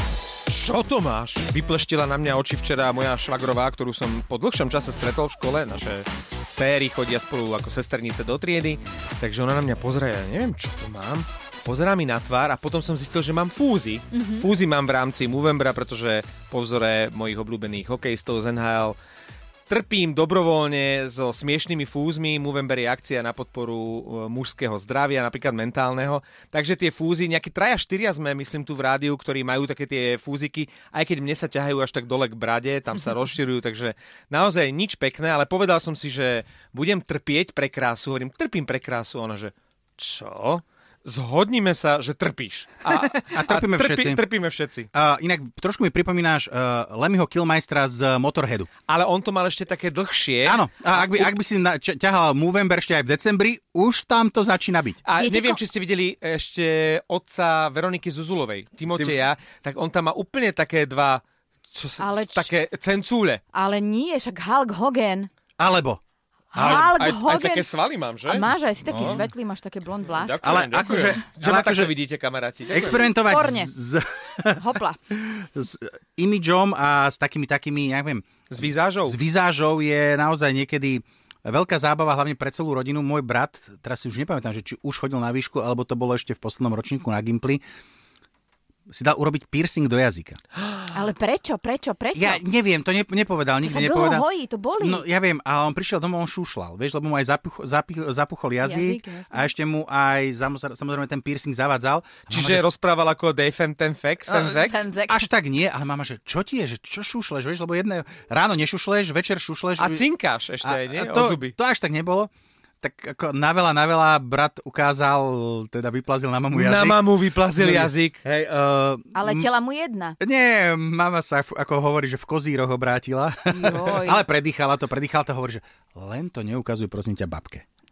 Čo to máš? Vypleštila na mňa oči včera moja švagrová, ktorú som po dlhšom čase stretol v škole. Naše céry chodia spolu ako sesternice do triedy, takže ona na mňa pozrie, ja neviem, čo to mám. Pozerá mi na tvár a potom som zistil, že mám fúzy. Mm-hmm. Fúzy mám v rámci Movembra, pretože po vzore mojich obľúbených hokejistov z NHL trpím dobrovoľne so smiešnými fúzmi. Movember je akcia na podporu e, mužského zdravia, napríklad mentálneho. Takže tie fúzy, nejaké traja, štyria sme, myslím, tu v rádiu, ktorí majú také tie fúziky, aj keď mne sa ťahajú až tak dole k brade, tam sa rozširujú, takže naozaj nič pekné, ale povedal som si, že budem trpieť pre krásu. Hovorím, trpím pre krásu. Ona, že čo? Zhodníme sa, že trpíš. A, a trpíme všetci. Trpíme všetci. Uh, inak trošku mi pripomínáš uh, Lemmyho Killmeistera z Motorheadu. Ale on to mal ešte také dlhšie. Áno, a ak by, ak by si na, č- ťahal Movember ešte aj v decembri, už tam to začína byť. A Viete, neviem, ko- či ste videli ešte otca Veroniky Zuzulovej, Timoteja, tak on tam má úplne také dva čo sa, Ale Ale č- také cencúle. Ale nie, však Hulk Hogan. Alebo. Hulk aj, aj Hogan. také svaly mám, že? A máš aj si taký no. svetlý, máš také blond vlásky. Ďakujem, Ale ďakujem. akože- Že ale ma takto akože- vidíte, kamaráti. Ďakujem. Experimentovať Výborne. s, Hopla. s imidžom a s takými takými, ja neviem, S výzážou. s vizážou je naozaj niekedy veľká zábava, hlavne pre celú rodinu. Môj brat, teraz si už nepamätám, že či už chodil na výšku, alebo to bolo ešte v poslednom ročníku na Gimply, si dal urobiť piercing do jazyka. Ale prečo, prečo, prečo? Ja neviem, to ne, nepovedal, to sa nikdy dlho nepovedal. hojí, to boli. No ja viem, ale on prišiel domov, on šušlal, vieš, lebo mu aj zapuch, zapich, zapuchol jazyk, Jazyk, jasné. a ešte mu aj samozre- samozrejme ten piercing zavadzal. A Čiže mama, rozprával ako Dave and ten fek, Fenzek. že, Fenzek. až tak nie, ale mama, že čo ti je, že čo šušleš, vieš, lebo jedné ráno nešušleš, večer šušleš. A cinkáš ešte aj, nie? to, o zuby. to až tak nebolo. Tak ako na veľa, na veľa brat ukázal, teda vyplazil na mamu jazyk. Na No mamu vyplazil jazyk. Hej, uh, Ale tela mu jedna. nie, mama sa, f- ako hovorí, že v kozíroch obrátila. Joj. Ale predýchala to, predýchala to, hovorí, že len to neukazuj, prosím ťa, babke.